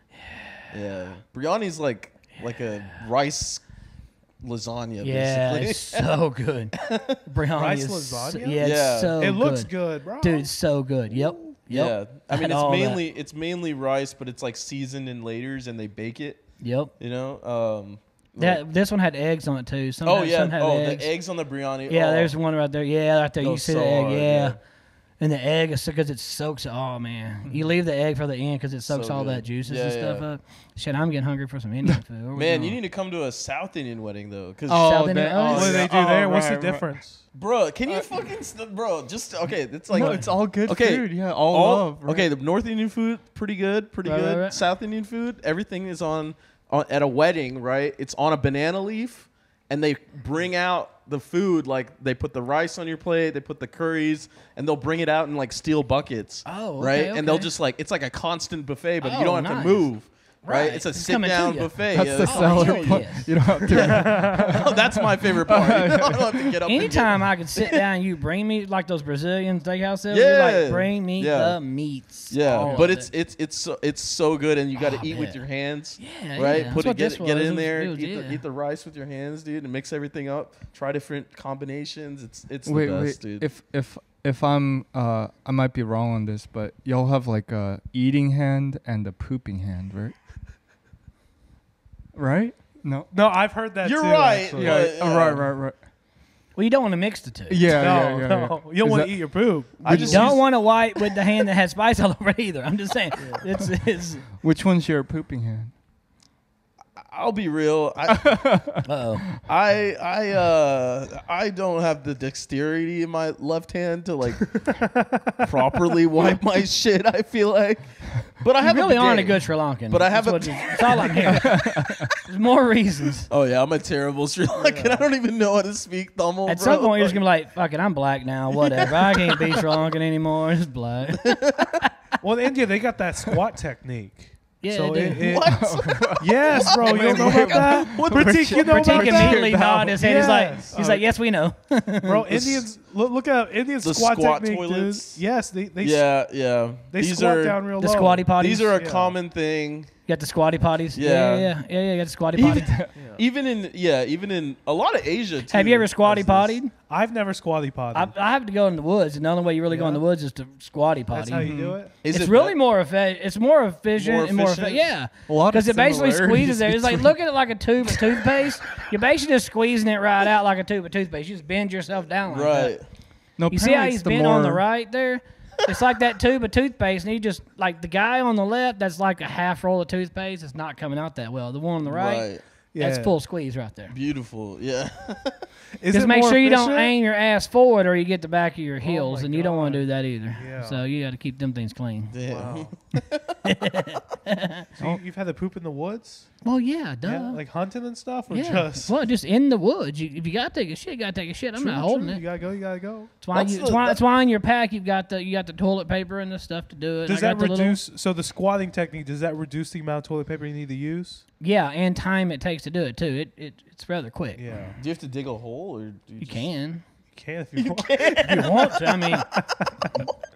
Yeah. yeah. Biryani's like like a rice lasagna Yeah, basically. it's so good. Biryani Rice is so- lasagna? yeah, it's Yeah. so it looks good. good, bro. dude. It's so good. Yep. Yeah. I mean it's all that. mainly it's mainly rice, but it's like seasoned in laters and they bake it, Yep. you know? Um That this one had eggs on it too. Some Oh had, yeah. some had Oh, eggs. the eggs on the biryani. Yeah, oh. there's one right there. Yeah, right there. You Goes see the egg. hard, yeah. yeah. And the egg is because it soaks. Oh man, you mm-hmm. leave the egg for the end because it soaks So all good. that juices Yeah, and stuff yeah. up. Shit, I'm getting hungry for some Indian food. Where we Man, you going? need to come to a South Indian wedding though, cause Oh, South Indian- oh, What do they do there? Oh, What's the right, right. difference? bro, can you uh, fucking st- bro? Just okay, it's like no, it's all good Okay, food. Yeah, all, all love. right? okay. The North Indian food, pretty good, pretty Right, good. right, right. South Indian food, everything is on, on at a wedding, right? It's on a banana leaf, and they bring out the food like they put the rice on your plate, they put the curries, and they'll bring it out in like steel buckets. Oh, right, okay, and they'll just like it's like a constant buffet, but Oh, you don't have nice. to move. Right, Right. it's a It's sit down buffet. That's the Oh, seller hell part. yes. You don't have to. Oh, that's my favorite part. I don't have to get up. and get- Anytime I could sit down, you bring me like those Brazilian steakhouse sales. Yeah. You're like, bring me Yeah. the meats. Yeah, but it's it. it's it's so, it's so good, and you got to Oh, eat with your hands. Yeah, right. yeah. Put That's it get it, get it It in there. it was- eat, yeah. the, eat the rice with your hands, dude, and mix everything up. Try different combinations. It's it's wait, the best, wait. dude. If if if I'm uh I might be wrong on this, but y'all have like a eating hand and a pooping hand, right? Right? No. No, I've heard that. You're too, right, actually. Yeah. But, oh, right, right, right. well, you don't want to mix the two. Yeah, No, yeah, yeah, yeah. no, you don't Is want that- to eat your poop. I You just don't want to wipe with the hand that has spice all over it either. I'm just saying. It's, it's Which one's your pooping hand? I'll be real. I uh-oh. I I uh I don't have the dexterity in my left hand to like properly wipe my shit. I feel like, but I You have really a aren't a good Sri Lankan. But I have That's a- what it- That's all I'm hearing. There's more reasons. Oh yeah, I'm a terrible Sri Lankan. I don't even know how to speak Tamil. At bro. some point, you're just gonna be like, "Fuck it, I'm black now. Whatever. I can't be Sri Lankan anymore. It's black." Well, in India, they got that squat technique. Yeah, so they it, it- What? yes, bro, you don't know about that? What Pratik, you know about Pratik that? immediately nodded his head. He's like, Yes. he's like, "Yes, we know." Bro, Indians look, look at Indian the squat, squat technique, toilets? dude. Yes, they they yeah, yeah. they These squat are down real the low. squatty potties. these are a Yeah. common thing You got the squatty potties. Yeah. yeah, yeah, yeah. yeah, You got the squatty potty. Even, even in yeah, even in a lot of Asia. Too, Have you ever squatty has this. pottied? I've never squatty potted. I, I have to go in the woods, and the only way you really go in the woods is to squatty potty. That's how you do mm-hmm. it. Is it's it really be- more efficient. It's more efficient More and more efficient? efficient. Yeah, A lot of because it basically squeezes it. It's like look at it like a tube of toothpaste. You're basically just squeezing it right out like a tube of toothpaste. You just bend yourself down like that. right? that. No, You see how he's it's the bent on the right there? It's like that tube of toothpaste, and he just like the guy on the left. That's like a half roll of toothpaste. It's not coming out that well. The one on the right, Right. Yeah. that's full squeeze right there. Beautiful. Yeah. Is Just it make sure you don't efficient? aim your ass forward, or you get the back of your oh heels, my and you don't want to do that either. Yeah. So you got to keep them things clean. Damn. Wow. so you, you've had to poop in the woods? Well, yeah, duh. Yeah, like hunting and stuff, or yeah. just well, just in the woods. You, if you got to take a shit, you got to take a shit. I'm True, not holding true. it. You gotta go. You gotta go. It's why, That's you, the- why, that- it's why in your pack you've got the you got the toilet paper and the stuff to do it. Does I that got the little- reduce? So the squatting technique does that reduce the amount of toilet paper you need to use? Yeah, and time it takes to do it too. It, it it's rather quick. Yeah, Do you have to dig a hole or do you, You just- can you can if you, want. if you want to. I mean,